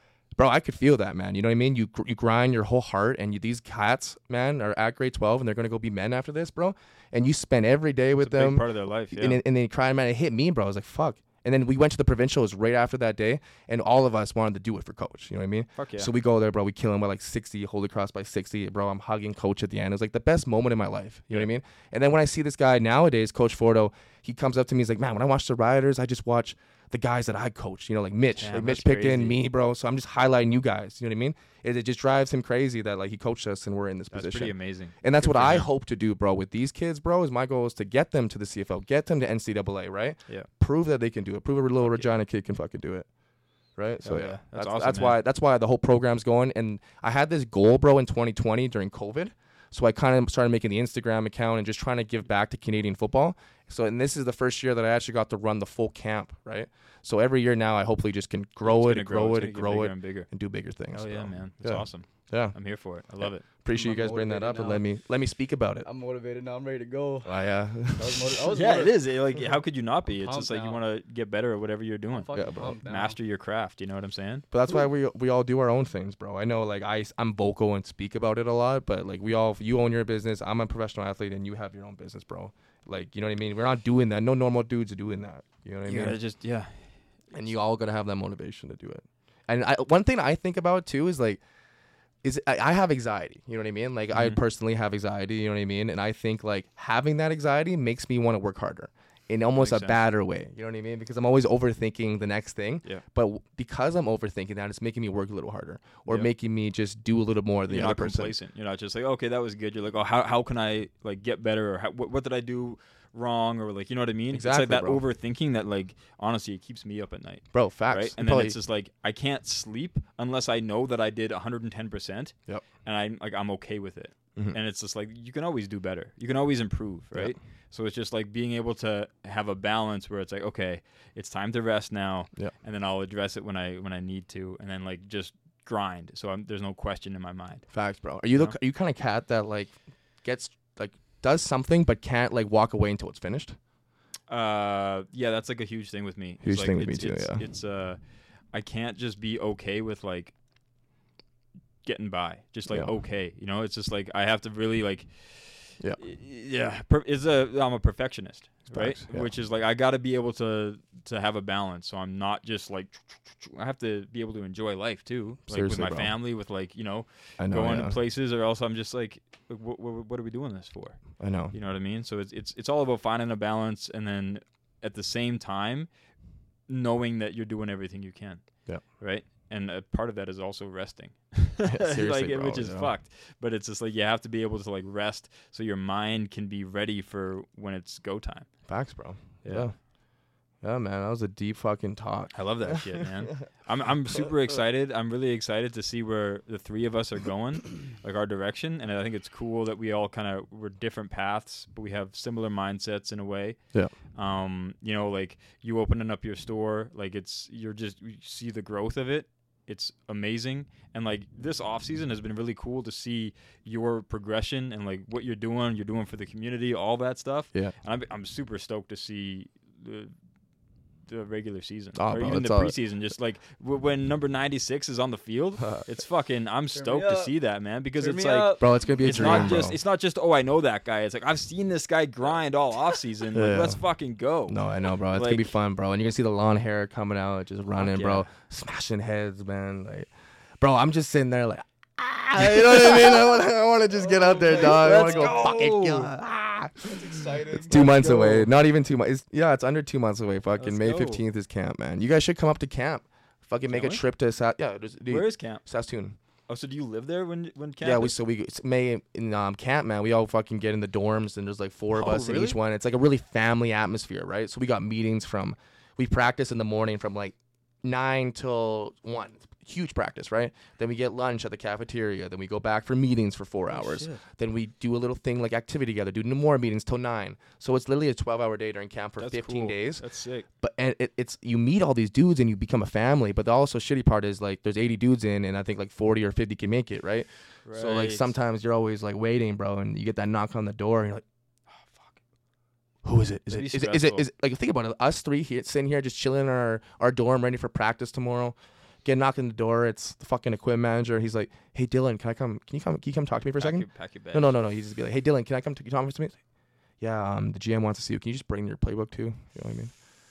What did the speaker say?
bro, I could feel that, man. You know what I mean? You, gr- you grind your whole heart, and you, these cats, man, are at grade 12 and they're going to go be men after this, bro. And you spend every day with It's a them big part of their life. Yeah. and, then- and then crying, man, it hit me, bro. I was like, fuck. And then we went to the provincials right after that day, and all of us wanted to do it for coach. You know what I mean? Fuck yeah. So we go there, bro. We kill him by like 60, Holy Cross by 60. Bro, I'm hugging coach at the end. It was like the best moment in my life. You know what I mean? And then when I see this guy nowadays, Coach Fordo, he comes up to me. He's like, man, when I watch the Riders, I just watch the guys that I coach, you know, like Mitch. Damn, like that's Mitch Pickton, crazy. me, bro. So I'm just highlighting you guys. You know what I mean? It, it just drives him crazy that like he coached us and we're in this That's position. pretty amazing. And that's Good what for I him. hope to do, bro, with these kids, bro. Is my goal is to get them to the CFL, get them to NCAA, right? Yeah. Prove that they can do it. Prove a little Regina kid can fucking do it, right? So Hell yeah, yeah. That's that's awesome, That's man. why that's why the whole program's going. And I had this goal, bro, in 2020 during COVID. So I kind of started making the Instagram account and just trying to give back to Canadian football. So and this is the first year that I actually got to run the full camp, right? So every year now, I hopefully just can grow It's it, gonna and grow it, it's gonna and get grow bigger it, and bigger. and do bigger things. Oh yeah, bro. man. That's Yeah. awesome. Yeah, I'm here for it. I love it. appreciate you I'm guys bringing that motivated up and now. let me let me speak about it. I'm motivated now. I'm ready to go. I uh, I was motivated. I was yeah, it motivated. is. It, like, how could you not be? It's pumped just like you now. want to get better at whatever you're doing. Fucking Yeah, bro. pumped now. Master your craft. You know what I'm saying? But that's why we we all do our own things, bro. I know like I I'm vocal and speak about it a lot, but like we all you own your business. I'm a professional athlete and you have your own business, bro. Like you know what I mean? We're not doing that. No normal dudes are doing that. You know what I You mean? gotta just yeah. and you all gotta have that motivation to do it. And I, one thing I think about too is like, is I, I have anxiety. You know what I mean? Like Mm-hmm. I personally have anxiety. You know what I mean? And I think like having that anxiety makes me want to work harder in almost a Makes sense. badder way. You know what I mean? Because I'm always overthinking the next thing. Yeah. But w- because I'm overthinking that, it's making me work a little harder or Yeah. making me just do a little more than You're the other not person. complacent. You're not just like okay, that was good. You're like oh, how how can I like get better or how, what what did I do wrong or like you know what I mean? Exactly, it's like that bro. overthinking that like honestly it keeps me up at night. Bro, facts. Right, and then Probably- it's just like I can't sleep unless I know that I did 110 percent, Yep. Mm-hmm. and I'm like I'm okay with it. And it's just like you can always do better. You can always improve, right? So it's just like being able to have a balance where it's like, okay, it's time to rest now, Yeah. and then I'll address it when I when I need to, and then like just grind. So I'm, there's no question in my mind. Facts, bro. Are you the know? are you kind of cat that like gets like does something but can't like walk away until it's finished? Uh, yeah, that's like a huge thing with me. It's Huge like, thing with me it's- too, It's, yeah. it's uh, I can't just be okay with like getting by, just like Yeah. okay, you know. It's just like I have to really like. Yeah. y- yeah. Per- is a I'm a perfectionist, right? facts, yeah. Which is like I got to be able to to have a balance, so I'm not just like I have to be able to enjoy life too, like Seriously, with my bro. family, with like you know I know. going yeah. to places, or else I'm just like, what, what, what are we doing this for? I know. You know what I mean? So it's it's it's all about finding a balance and then at the same time knowing that you're doing everything you can. Yeah. Right? And a part of that is also resting. like seriously, it- bro, which is yeah. fucked. But it's just like you have to be able to like rest so your mind can be ready for when it's go time. Facts, bro. Yeah. Yeah. yeah. man, that was a deep fucking talk. I love that shit, man. I'm I'm super excited. I'm really excited to see where the three of us are going, like our direction. And I think it's cool that we all kind of we're different paths, but we have similar mindsets in a way. Yeah. Um, you know, like you opening up your store, like it's you're just you see the growth of it. It's amazing. And like this off season has been really cool to see your progression and like what you're doing, you're doing for the community, all that stuff. Yeah. And I'm I'm super stoked to see the the regular season Oh, or bro, even it's the all- preseason. Just like w- when number ninety six is on the field, it's fucking. I'm stoked to up. see that man because Turn it's me like up. Bro, it's gonna be a it's dream, not bro. just it's not just oh I know that guy. It's like I've seen this guy grind all off season. Like, Yeah. let's fucking go. no, I know, bro. It's gonna be Like- fun, bro. And you're gonna see the long hair coming out, just running, yeah. bro, smashing heads, man. Like, bro, I'm just sitting there like, ah, you know what I mean? I want, I want to just get out there, dog. I Let's want to go, fucking go. kill. it. Ah. It's exciting. Two months away. Not even two months. Yeah, it's under two months away. Fucking Let's May go. 15th is camp, man. You guys should come up to camp. Fucking make Can a we? trip to South. Yeah, just, dude, Where is camp? Saskatoon. Oh, so do you live there when when camp? Yeah, we is? so we it's May in um, camp, man. We all fucking get in the dorms, and there's like four of Oh, us in really? each one. It's like a really family atmosphere, right? So we got meetings from, we practice in the morning from like nine till one. huge practice, right? Then we get lunch at the cafeteria. Then we go back for meetings for Oh, four hours. Then we do a little thing like activity together, do no more meetings till nine. So it's literally a 12 hour day during camp for That's 15 cool. days. That's sick. But and it, it's you meet all these dudes and you become a family. But the also shitty part is like there's 80 dudes in, and I think like 40 or 50 can make it, right? So like Right. sometimes you're always like waiting, bro, and you get that knock on the door, and you're like, oh fuck, who is it? Is That'd it be is it, is it stressful. is it like think about it? Us three here sitting here just chilling in our our dorm, ready for practice tomorrow. Get knocked on the door. It's the fucking equipment manager. He's like, hey Dylan, can I come? Can you come? Can you come talk to me for a Pack second? your- pack your No, bags. no, no, no. He'd just be like, hey Dylan, can I come to you talk to me? Yeah, um, the GM wants to see you. Can you just bring your playbook too? You know what I mean?